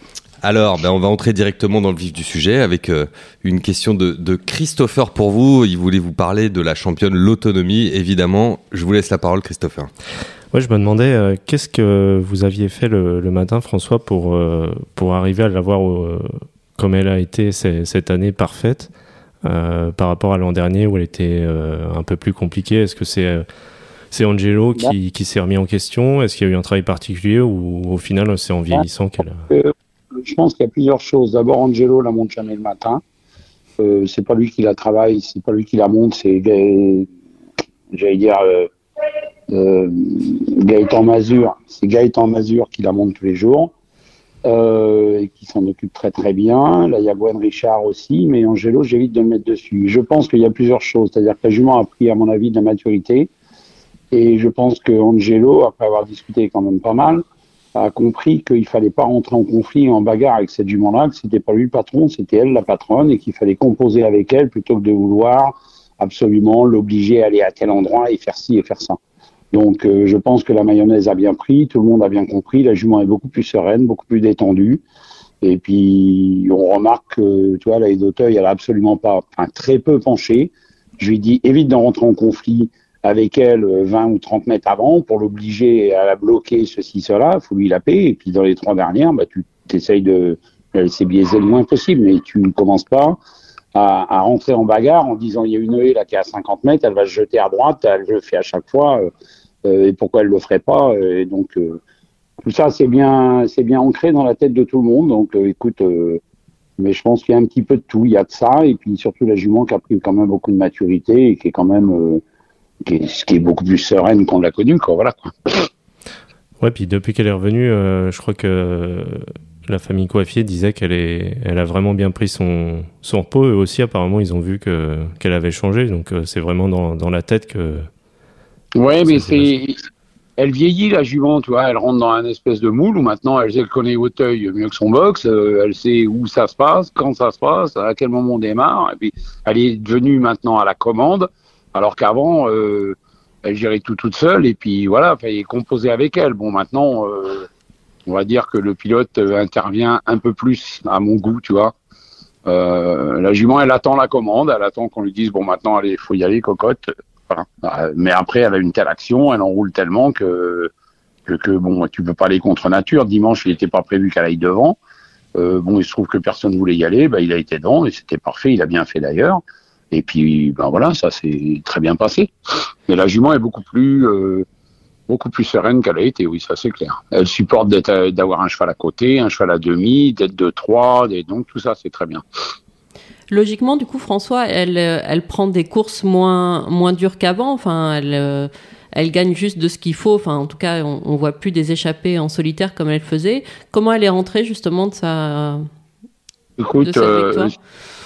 Alors, ben, on va entrer directement dans le vif du sujet avec une question de, de, Christopher pour vous. Il voulait vous parler de la championne l'autonomie. Évidemment, je vous laisse la parole, Christopher. Ouais, je me demandais euh, qu'est-ce que vous aviez fait le, matin, François, pour, euh, pour arriver à la voir euh, comme elle a été cette année parfaite par rapport à l'an dernier où elle était un peu plus compliquée? Est-ce que c'est c'est Angelo qui, qui s'est remis en question? Est-ce qu'il y a eu un travail particulier ou au final c'est en vieillissant qu'elle Je pense qu'il y a plusieurs choses. D'abord, Angelo la monte jamais le matin. c'est pas lui qui la travaille, c'est pas lui qui la monte, c'est j'allais dire euh, Gaëtan Mazur, c'est Gaëtan Mazur qui la monte tous les jours. Euh, et qui s'en occupe très très bien. Là, il y a Gwen Richard aussi, mais Angelo, j'évite de le mettre dessus. Je pense qu'il y a plusieurs choses, c'est-à-dire que la jument a pris, à mon avis, de la maturité, et je pense que Angelo, après avoir discuté quand même pas mal, a compris qu'il fallait pas rentrer en conflit, en bagarre avec cette jument-là, que c'était pas lui le patron, c'était elle la patronne, et qu'il fallait composer avec elle plutôt que de vouloir absolument l'obliger à aller à tel endroit et faire ci et faire ça. Donc euh, je pense que la mayonnaise a bien pris, tout le monde a bien compris, la jument est beaucoup plus sereine, beaucoup plus détendue. Et puis on remarque que tu vois, la d'Auteuil, elle a absolument pas, enfin très peu penché. Je lui dis évite d'en rentrer en conflit avec elle 20 euh, ou 30 mètres avant pour l'obliger à la bloquer ceci, cela, faut lui la paix. Et puis dans les trois dernières, bah, tu essayes de la laisser biaiser le moins possible, mais tu ne commences pas à, rentrer en bagarre en disant il y a une haie là qui est à 50 mètres, elle va se jeter à droite, elle le fait à chaque fois. Euh, euh, et pourquoi elle le ferait pas. Euh, et donc tout ça, c'est bien, c'est bien ancré dans la tête de tout le monde. Donc écoute, mais je pense qu'il y a un petit peu de tout. Il y a de ça, et puis surtout la jument qui a pris quand même beaucoup de maturité et qui est quand même, qui, est, qui est beaucoup plus sereine qu'on l'a connue, quoi. Voilà. Ouais, puis depuis qu'elle est revenue, je crois que la famille coiffier disait qu'elle est, elle a vraiment bien pris son, son repos. Eux aussi, apparemment, ils ont vu que qu'elle avait changé. Donc, c'est vraiment dans, dans la tête que Ouais, mais c'est. Elle vieillit, la jument, tu vois. Elle rentre dans un espèce de moule où maintenant elle, elle connaît Auteuil mieux que son box. Euh, elle sait où ça se passe, quand ça se passe, à quel moment on démarre. Et puis, elle est devenue maintenant à la commande, alors qu'avant, euh, elle gérait tout toute seule. Et puis, voilà, il fallait composer avec elle. Bon, maintenant, euh, on va dire que le pilote intervient un peu plus à mon goût, tu vois. la jument, elle attend la commande, elle attend qu'on lui dise bon maintenant allez, faut y aller, cocotte. Bah, mais après, elle a une telle action, elle enroule tellement que, que, bon, tu peux pas aller contre nature. Dimanche, il n'était pas prévu qu'elle aille devant. Euh, bon, il se trouve que personne voulait y aller, bah, il a été devant et c'était parfait. Il a bien fait d'ailleurs. Et puis, ben voilà, ça s'est très bien passé. Mais la jument est beaucoup plus, euh, beaucoup plus sereine qu'elle a été, oui, ça c'est clair. Elle supporte d'avoir un cheval à côté, un cheval à demi, d'être de trois, donc tout ça c'est très bien. Logiquement, du coup, François, elle, elle prend des courses moins, moins dures qu'avant. Enfin, elle, elle gagne juste de ce qu'il faut. Enfin, en tout cas, on, on voit plus des échappées en solitaire comme elle faisait. Comment elle est rentrée justement de sa, Écoute, euh,